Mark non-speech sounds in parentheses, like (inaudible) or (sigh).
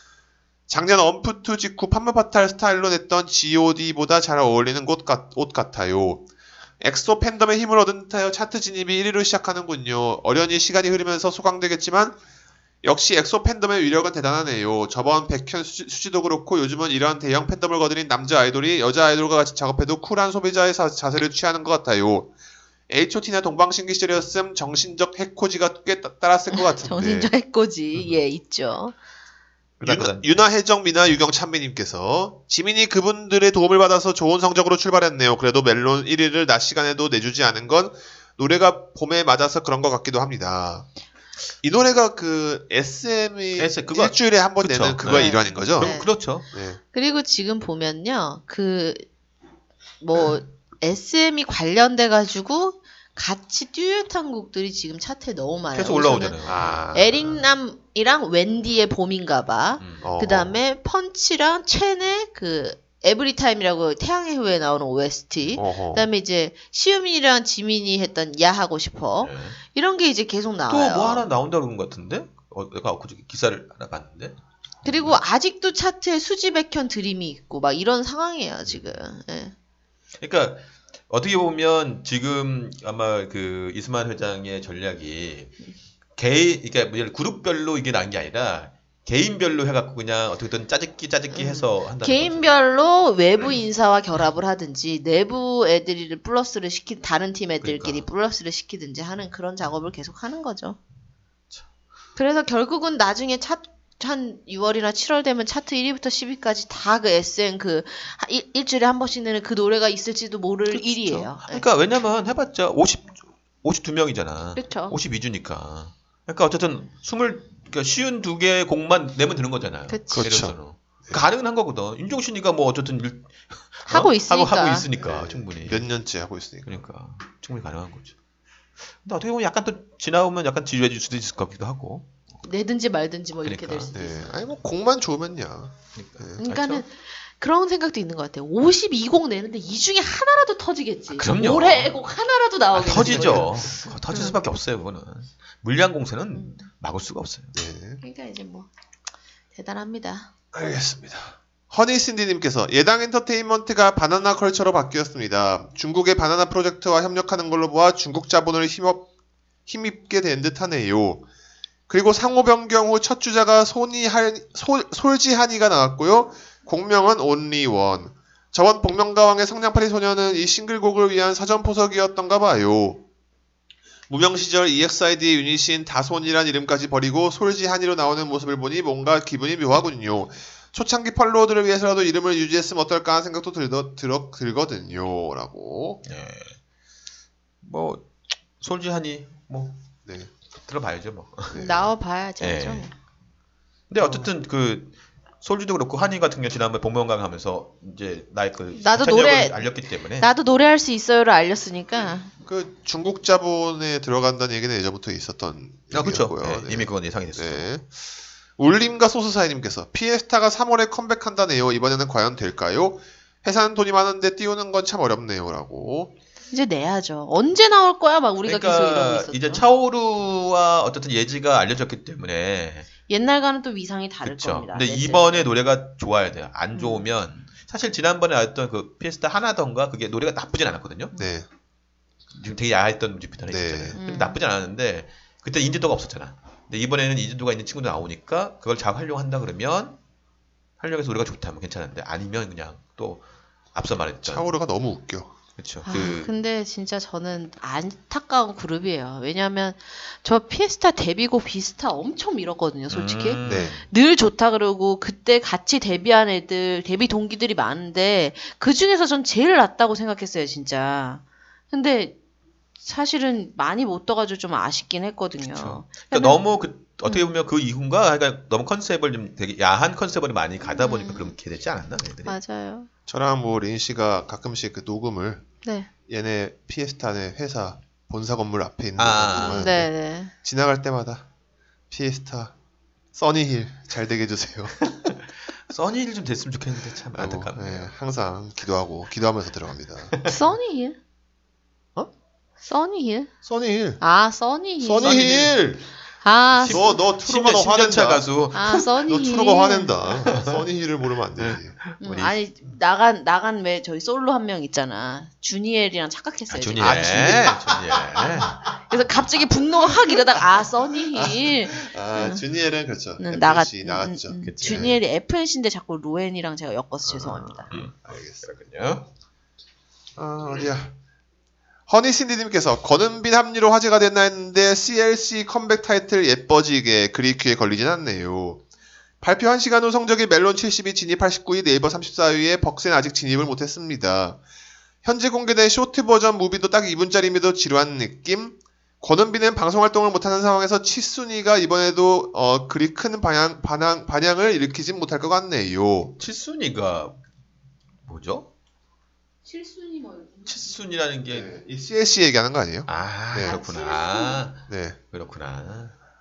작년 엄프투 직후 판무파탈 스타일로 냈던 G.O.D보다 잘 어울리는 옷, 같, 옷 같아요. 엑소 팬덤의 힘을 얻은 듯하여 차트 진입이 1위로 시작하는군요. 어련히 시간이 흐르면서 소강되겠지만 역시 엑소 팬덤의 위력은 대단하네요. 저번 백현 수지, 수지도 그렇고 요즘은 이러한 대형 팬덤을 거느린 남자 아이돌이 여자 아이돌과 같이 작업해도 쿨한 소비자의 사- 자세를 취하는 것 같아요. H.O.T나 동방신기 (laughs) 네. 시절이었음 정신적 해코지가 꽤 따- 따랐을 것 같은데 정신적 해코지 예 있죠. 그다음- 유나 해정미나 유경 찬미님께서 지민이 그분들의 도움을 받아서 좋은 성적으로 출발했네요. 그래도 멜론 1위를 낮 시간에도 내주지 않은 건 노래가 봄에 맞아서 그런 것 같기도 합니다. 이 노래가 그 SM이 SM, 그거- 일주일에 한 번 그쵸. 내는 그거의 네. 일환인 거죠? 네. 그렇죠. 네. 그리고 지금 보면요, 그, 뭐, SM이 관련돼가지고 같이 듀엣한 곡들이 지금 차트에 너무 많아요. 네, 계속 우선은 올라오잖아요. 아. 에릭남이랑 웬디의 봄인가봐. 음. 어. 그 다음에 펀치랑 첸의 그, 에브리타임이라고 태양의 후에 나오는 OST. 어허. 그 다음에 이제 시우민이랑 지민이 했던 야 하고 싶어. 네. 이런 게 이제 계속 나와요. 또뭐 하나 나온다 그런 것 같은데? 어, 내가 엊그저께 기사를 하나 봤는데. 그리고 아직도 차트에 수지백현 드림이 있고 막 이런 상황이에요 지금. 예. 그러니까 어떻게 보면 지금 아마 그 이스만 회장의 전략이 개인 그러니까 뭐 예를 들어 그룹별로 이게 난 게 아니라 개인별로 해갖고 그냥 어떻게든 짜집기 짜집기 음. 해서 한다는 거죠. 네. 개인별로 외부 인사와 결합을 하든지 내부 애들을 플러스를 시키 다른 팀 애들끼리 그러니까. 플러스를 시키든지 하는 그런 작업을 계속 하는 거죠. 그래서 결국은 나중에 차, 한 6월이나 7월 되면 차트 1위부터 10위까지 다 그 SN 그 하- 일, 일주일에 한 번씩 내는 그 노래가 있을지도 모를 일이에요. 예. 그러니까 왜냐면 해봤자 50 52명이잖아. 그렇죠. 52주니까. 그러니까 어쨌든 20 그러니까 쉬운 두 개의 곡만 내면 되는 거잖아요. 그치. 예를 그렇죠. 들어서. 가능한 거거든. 윤종신이가 뭐 어쨌든 일- (laughs) 하고 어? 있으니까. 하고, 하고 있으니까 그러니까 충분히. 네. 몇 년째 하고 있으니까. 그러니까 충분히 가능한 거죠. 근데 어떻게 보면 약간 또 지나오면 약간 지루해질 수도 있을 것 같기도 하고. 내든지 말든지 뭐 이렇게 될 그러니까. 그렇죠. 수도 있어요. 네. 아니 뭐 공만 좋으면요. 그러니까는 그런 생각도 있는 것 같아요. 52곡 내는데 이 중에 하나라도 터지겠지. 아, 그럼요. 올해 곡 하나라도 아, 나오겠지. 터지죠. 그렇죠. 아, 터질 수밖에 없어요, 그거는. 물량 공세는 막을 수가 없어요. 네. 그러니까 이제 뭐 대단합니다. 알겠습니다. 허니신디님께서 예당 엔터테인먼트가 바나나 컬처로 바뀌었습니다. 중국의 바나나 프로젝트와 협력하는 걸로 보아 중국 자본을 힘업, 힘입게 된 듯하네요. 그리고 상호 변경 후 첫 주자가 손이 할, 솔, 솔지한이가 나왔고요. 공명은 온리원. 저번 복면가왕의 성냥팔이 소녀는 이 싱글곡을 위한 사전포석이었던가 봐요. 무명 시절 E EXID의 유닛인 다손이란 이름까지 버리고 솔지한이로 나오는 모습을 보니 뭔가 기분이 묘하군요. 초창기 팔로워들을 위해서라도 이름을 유지했으면 어떨까 하는 생각도 들더, 들어, 들거든요. 라고. 예. 뭐 솔지하니 뭐 네. 들어봐야죠, 뭐. 네. 나와 봐야죠. 예. 근데 어쨌든 그 솔지도 그렇고 한이 같은 경우 지난번에 복면가왕 하면서 이제 나의 그 나도 생산력을 노래- 알렸기 때문에 나도 노래할 수 있어요를 알렸으니까 그 중국 자본에 들어간다는 얘기는 예전부터 있었던 아, 그렇죠. 얘기였고요. 예, 네. 이미 그건 예상이 됐어요. 네. 울림과 소스사이님께서 피에스타가 3월에 컴백한다네요. 이번에는 과연 될까요? 회사는 돈이 많은데 띄우는 건 참 어렵네요라고. 이제 내야죠. 언제 나올 거야? 막 우리가 계속 이러고 있었죠. 그러니까 이제 차오루와 어쨌든 예지가 알려졌기 때문에 옛날과는 또 위상이 다를 그렇죠. 겁니다. 근데 네, 음. 네. 이번에 노래가 좋아야 돼요. 안 좋으면 사실 지난번에 나왔던 그 피에스타 하나던가 그게 노래가 나쁘진 않았거든요. 네. 지금 되게 야했던 뮤직비디오 하나 네. 있잖아요. 근데 음. 나쁘진 않았는데 그때 인지도가 없었잖아. 근데 이번에는 인지도가 있는 친구도 나오니까 그걸 잘 활용한다 그러면 활용해서 노래가 좋다면 뭐 괜찮은데 아니면 그냥 또 앞서 말했던 차오르가 너무 웃겨. 그렇죠. 아, 그 근데 진짜 저는 안타까운 그룹이에요. 왜냐하면 저 피에스타 데뷔곡 비스타 엄청 밀었거든요, 솔직히. 음, 네. 늘 좋다 그러고 그때 같이 데뷔한 애들 데뷔 동기들이 많은데 그 중에서 전 제일 낫다고 생각했어요 진짜 근데 사실은 많이 못 떠가지고 좀 아쉽긴 했거든요 그쵸. 그러니까 너무 그 어떻게 보면 그 이후인가 그러니까 너무 컨셉을 좀 되게 야한 컨셉으로 많이 가다 보니까 음. 그렇게 되지 않았나 애들이. 맞아요 저랑 뭐 린 씨가 가끔씩 그 녹음을 네 얘네 피에스타네 회사 본사 건물 앞에 있는 아, 거 네, 네. 지나갈 때마다 피에스타 써니힐 잘 되게 해주세요. 써니힐 좀 됐으면 좋겠는데 참 라고, (laughs) 안타깝네요. 예, 항상 기도하고 기도하면서 (laughs) 들어갑니다. 네. 써니힐 어? 써니힐 써니힐, 아 써니힐 써니힐, 아, (laughs) 너- 너 트루먼 너 10년 차 화낸다. 가수 아 너 써니힐 트루거 화낸다. (laughs) 써니힐을 모르면 안 되지. 네. 음, 우리- 아니 나간 나간 왜 저희 솔로 한 명 있잖아 주니엘이랑 착각했어요 아, 지금. 준예. 아, 준예. 준예. 그래서 갑자기 분노가 확 이러다가 아 써니힐 아, 주니엘은 는 그렇죠. 네. 음, 나갔 나갔, 나갔죠. 음, 음. 그치. 주니엘이 FNC인데 자꾸 로엔이랑 제가 엮어서 죄송합니다. 알겠어. 그렇군요. 아, 어디야. 허니신디님께서 거는빈 합리로 화제가 됐나 했는데 CLC 컴백 타이틀 예뻐지게 그리 귀에 걸리진 않네요. 발표 1시간 후 성적이 멜론 70이 진입 89위, 네이버 34위에 벅센 아직 진입을 못했습니다. 현재 공개된 쇼트 버전 무비도 딱 2분짜리임에도 지루한 느낌? 권은비는 방송 활동을 못하는 상황에서 치순이가 이번에도 어, 그리 큰 방향, 반항, 반향을 일으키진 못할 것 같네요. 칠순이가 뭐죠? 칠순이 뭐 이런 거. 칠순이라는 게 네, 이 CLC 얘기하는 거 아니에요? 아, 네. 그렇구나. 네. 그렇구나.